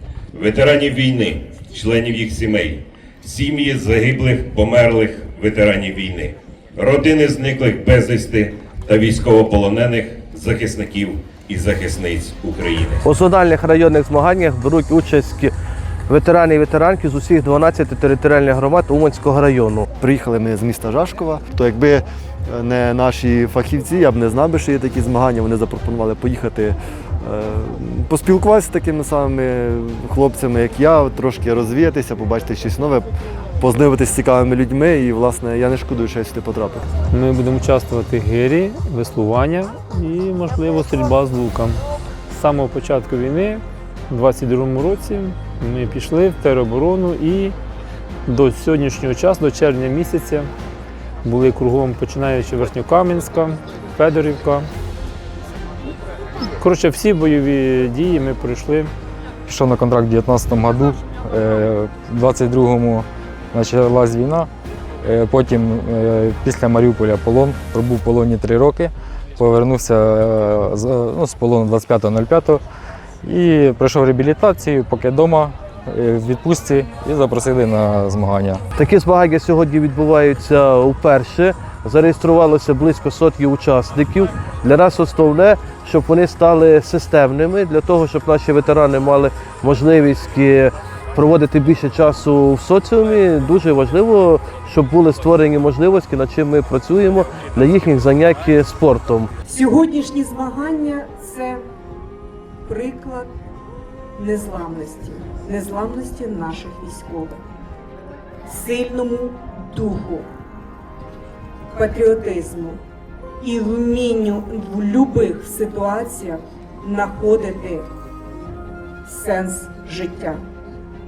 ветеранів війни, членів їх сімей, сім'ї загиблих, померлих ветеранів війни, родини зниклих безвісти та військовополонених захисників і захисниць України. У зональних районних змаганнях беруть участь ветерани і ветеранки з усіх 12 територіальних громад Уманського району. Приїхали ми з міста Жашкова. То якби не наші фахівці, я б не знав би, що є такі змагання. Вони запропонували поїхати е, поспілкуватися з такими самими хлопцями, як я, трошки розвіятися, побачити щось нове, познайомитися з цікавими людьми. І, власне, я не шкодую, що я сюди потрапив. Ми будемо участвувати в гирі, веслування і, можливо, стрільба з луком. З самого початку війни, у 22-му році, ми пішли в тероборону і до сьогоднішнього часу, до червня місяця, були кругом, починаючи Верхньокам'янська, Федорівка. Коротше, всі бойові дії ми пройшли. Пішов на контракт у 2019 году. Е, В 22-му почалась війна. Е, Потім е, після Маріуполя полон. Пробув в полоні три роки. Повернувся ну, з полону 25.05 і пройшов реабілітацію, поки вдома в відпустці і запросили на змагання. Такі змагання сьогодні відбуваються вперше. Зареєструвалося близько сотні учасників. Для нас основне, щоб вони стали системними, для того, щоб наші ветерани мали можливість е, проводити більше часу в соціумі. Дуже важливо, щоб були створені можливості, над чим ми працюємо для їхніх занять спортом. Сьогоднішні змагання це приклад незламності, незламності наших військових, сильному духу, патріотизму і вмінню в будь-яких ситуаціях знаходити сенс життя.